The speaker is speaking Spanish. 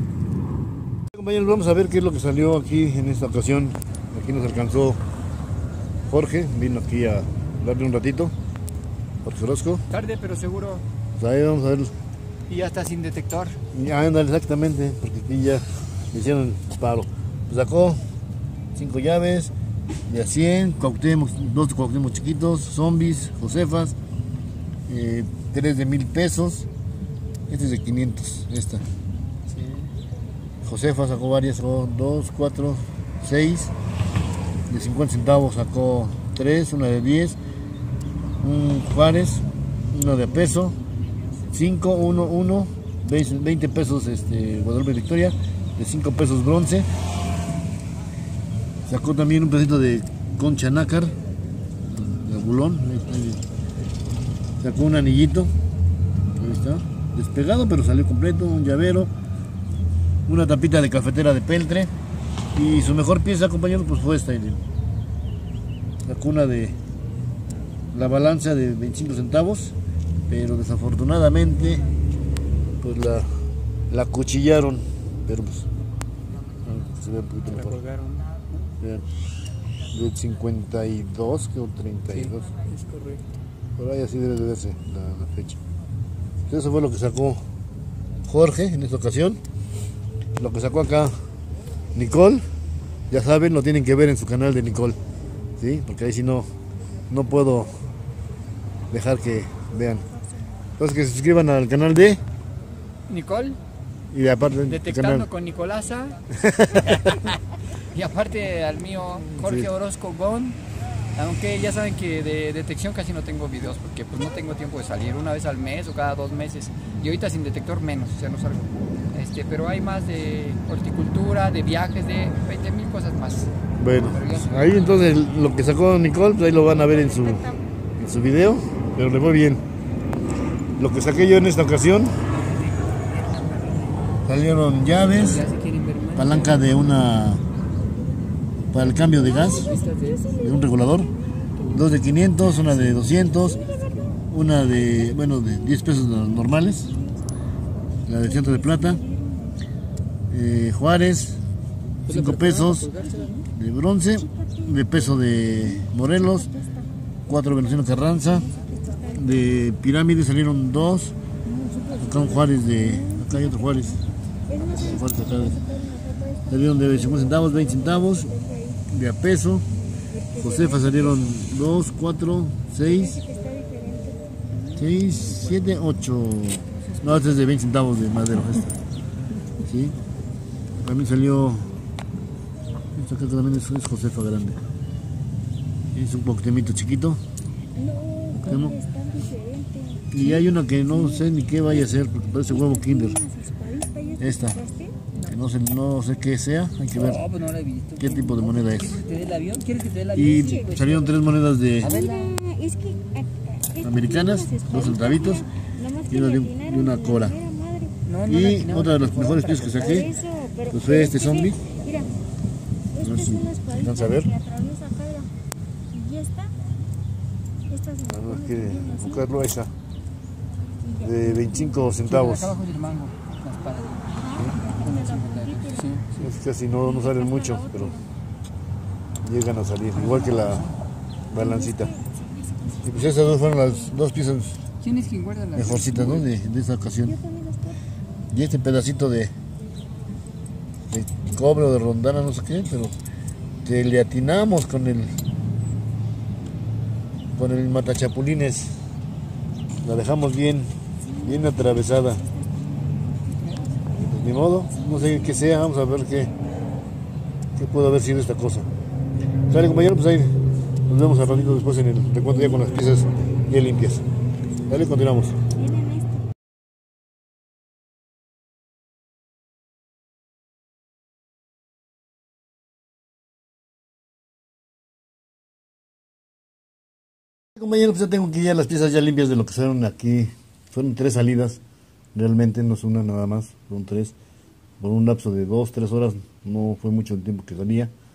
Compañeros, vamos a ver qué es lo que salió aquí en esta ocasión. Aquí nos alcanzó Jorge, vino aquí a darle un ratito. Jorge Orozco. Tarde, pero seguro. Pues ahí vamos a ver. Y ya está sin detector. Ya anda exactamente, porque aquí ya le hicieron el disparo. Pues sacó cinco llaves, de a 100, Cuauhtémoc, dos Cuauhtémoc chiquitos, zombies, Josefas, eh, tres de mil pesos, este es de 500, esta. Sí. Josefa sacó varias, sacó dos, cuatro, seis, de 50 centavos sacó tres, una de 10, un Juárez, uno de peso, 5, 1, 1, 20 pesos este, Guadalupe Victoria, de 5 pesos bronce. Sacó también un pedacito de concha nácar, de bulón. Sacó un anillito, despegado pero salió completo, un llavero, una tapita de cafetera de peltre y su mejor pieza, compañeros, pues fue esta. Sacó una de la balanza de 25 centavos pero desafortunadamente pues la, la cuchillaron pero pues se ve un poquito mejor. Vean, de 52 que un 32 sí, es correcto. Por ahí así debe de verse la, la fecha. Eso fue lo que sacó Jorge en esta ocasión. Lo que sacó acá Nicole ya saben lo tienen que ver en su canal de Nicole ¿sí? porque ahí si no no puedo dejar que vean entonces que se suscriban al canal de Nicole. Y aparte Detectando con Nicolasa. y aparte al mío Jorge Orozco Gon. Aunque ya saben que de detección casi no tengo videos porque pues no tengo tiempo de salir una vez al mes o cada dos meses. Y ahorita sin detector menos, o sea, no salgo. Este, pero hay más de horticultura, de viajes, de 20 mil cosas más. Bueno, ahí entonces lo que sacó Nicole, pues ahí lo van a ver en su, en su video, pero le fue bien lo que saqué yo en esta ocasión. Salieron llaves palanca de una para el cambio de gas de un regulador. Dos de 500 una de 200 una de bueno de 10 pesos normales. La de centro de plata. Eh, Juárez 5 pesos de bronce de peso de Morelos 4 Venustiano Carranza de pirámides salieron dos. Acá un Juárez de. Acá hay otro Juárez. Juárez acá salieron de 50 centavos, 20 centavos. De a peso. Josefa salieron 2, 4, 6, 6, 7, 8. No, este es de 20 centavos de madero. Esta. ¿Sí? También salió. Esta acá también es, es Josefa grande. Es un poquito chiquito. No, y hay una que no sé ni qué vaya a ser, porque parece huevo Kinder. Esta. Que no sé, no sé qué sea, hay que ver pues qué tipo de moneda es. Y salieron tres monedas de americanas, dos centavitos y una de, una cora. No, no la y otra de las mejores piezas que saqué, pues fue es este zombie. sí, Mira, esta No es sé si alcanza a ver. que atraviesa acá la- y esta, esta se A ver, quiere así, buscarlo esa. De 25 Sí, centavos. acá abajo del mango, la espada. Ajá, con la puntita. Sí, Es casi no, no salen mucho, pero llegan a salir, igual que la, la lancita. Y pues esas dos fueron las dos piezas ¿Quién es quien guarda las mejorcitas ¿no? de, de esta ocasión. Las. Y este pedacito de, de cobre o de rondana, no sé qué, pero que le atinamos con el con el matachapulines. La dejamos bien, bien atravesada. Pues ni modo, no sé qué sea, vamos a ver qué, qué puede haber sido esta cosa. Sale compañero, pues ahí nos vemos al ratito después en el recuento ya con las piezas ya limpias. Dale, continuamos. Compañero, pues ya tengo aquí ya las piezas ya limpias de lo que fueron aquí. Fueron tres salidas, realmente no es una nada más, fueron tres. Por un lapso de dos, tres horas, no fue mucho el tiempo que salía,